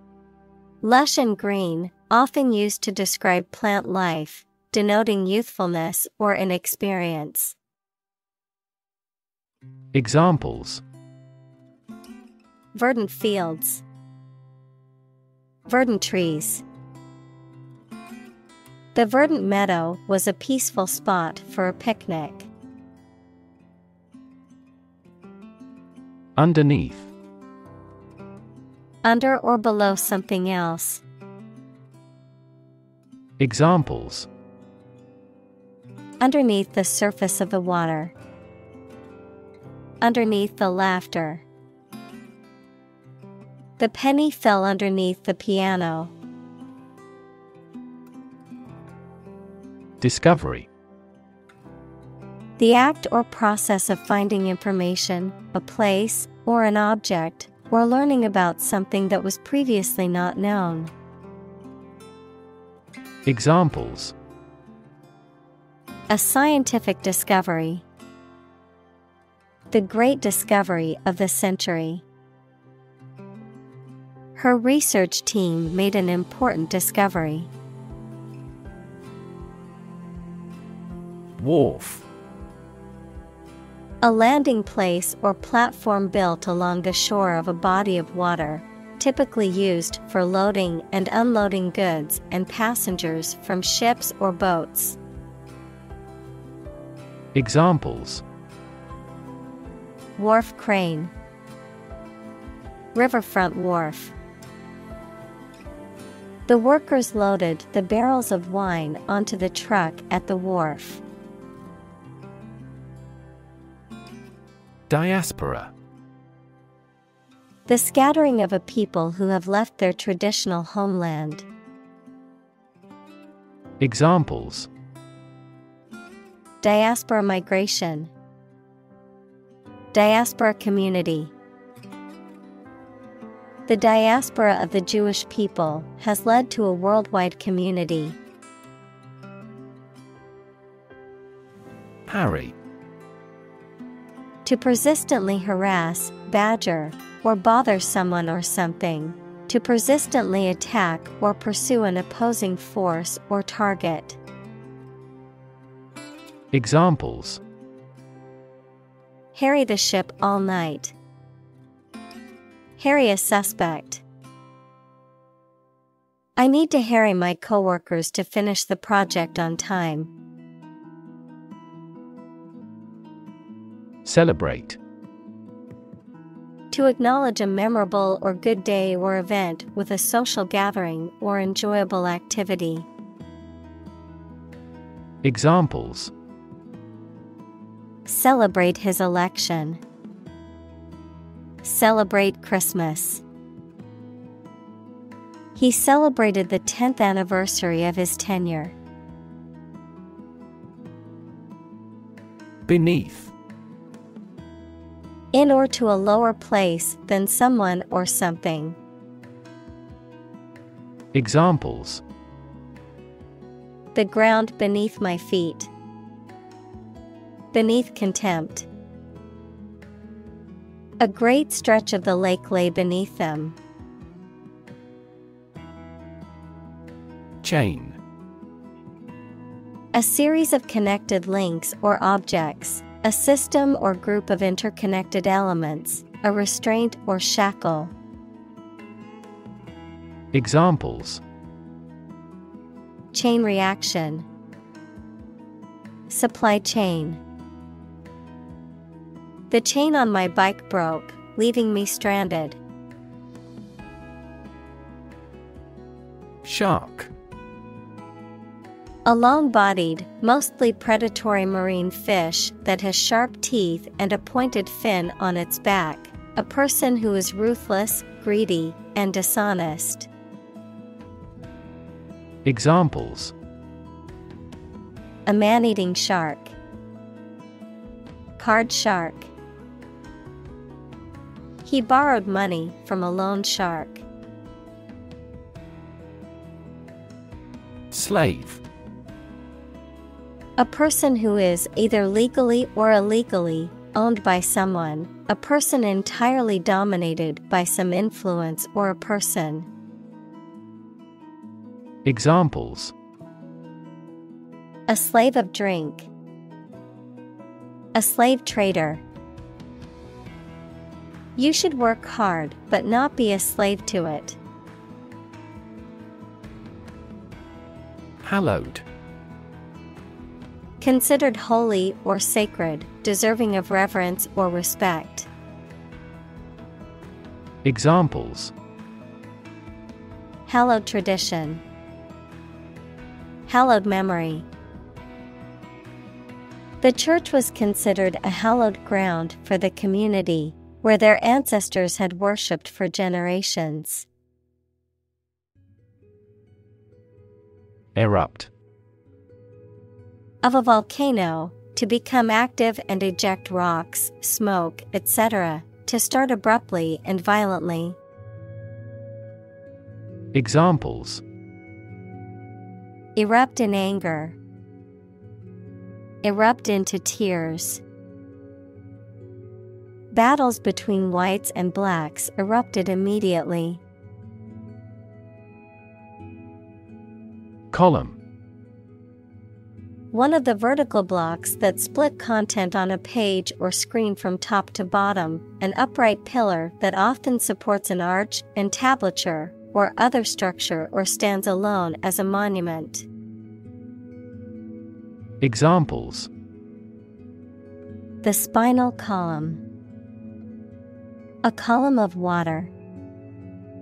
Lush and green, often used to describe plant life, denoting youthfulness or inexperience. Examples Verdant fields, verdant trees. The verdant meadow was a peaceful spot for a picnic. Underneath Under or below something else. Examples Underneath the surface of the water. Underneath the laughter. The penny fell underneath the piano. Discovery The act or process of finding information, a place, or an object, or learning about something that was previously not known. Examples A scientific discovery. The great discovery of the century. Her research team made an important discovery. Wharf A landing place or platform built along the shore of a body of water, typically used for loading and unloading goods and passengers from ships or boats. Examples Wharf crane, Riverfront wharf. The workers loaded the barrels of wine onto the truck at the wharf. Diaspora The scattering of a people who have left their traditional homeland. Examples Diaspora migration, Diaspora community. The diaspora of the Jewish people has led to a worldwide community. Harry To persistently harass, badger, or bother someone or something. To persistently attack or pursue an opposing force or target. Examples Harry the ship all night. Harry a suspect. I need to harry my coworkers to finish the project on time. Celebrate To acknowledge a memorable or good day or event with a social gathering or enjoyable activity. Examples Celebrate his election. Celebrate Christmas. He celebrated the 10th anniversary of his tenure. Beneath In or to a lower place than someone or something. Examples The ground beneath my feet. Beneath contempt. A great stretch of the lake lay beneath them. Chain A series of connected links or objects, a system or group of interconnected elements, a restraint or shackle. Examples Chain reaction, Supply chain. The chain on my bike broke, leaving me stranded. Shark A long bodied, mostly predatory marine fish that has sharp teeth and a pointed fin on its back. A person who is ruthless, greedy, and dishonest. Examples A man eating shark. Card shark. He borrowed money from a loan shark. Slave A person who is either legally or illegally owned by someone, a person entirely dominated by some influence or a person. Examples A slave of drink. A slave trader. You should work hard but not be a slave to it. Hallowed Considered holy or sacred, deserving of reverence or respect. Examples Hallowed tradition. Hallowed memory. The church was considered a hallowed ground for the community, where their ancestors had worshipped for generations. Erupt Of a volcano, to become active and eject rocks, smoke, etc., to start abruptly and violently. Examples Erupt in anger. Erupt into tears. Battles between whites and blacks erupted immediately. Column One of the vertical blocks that split content on a page or screen from top to bottom, an upright pillar that often supports an arch, entablature, or other structure or stands alone as a monument. Examples The spinal column. A column of water.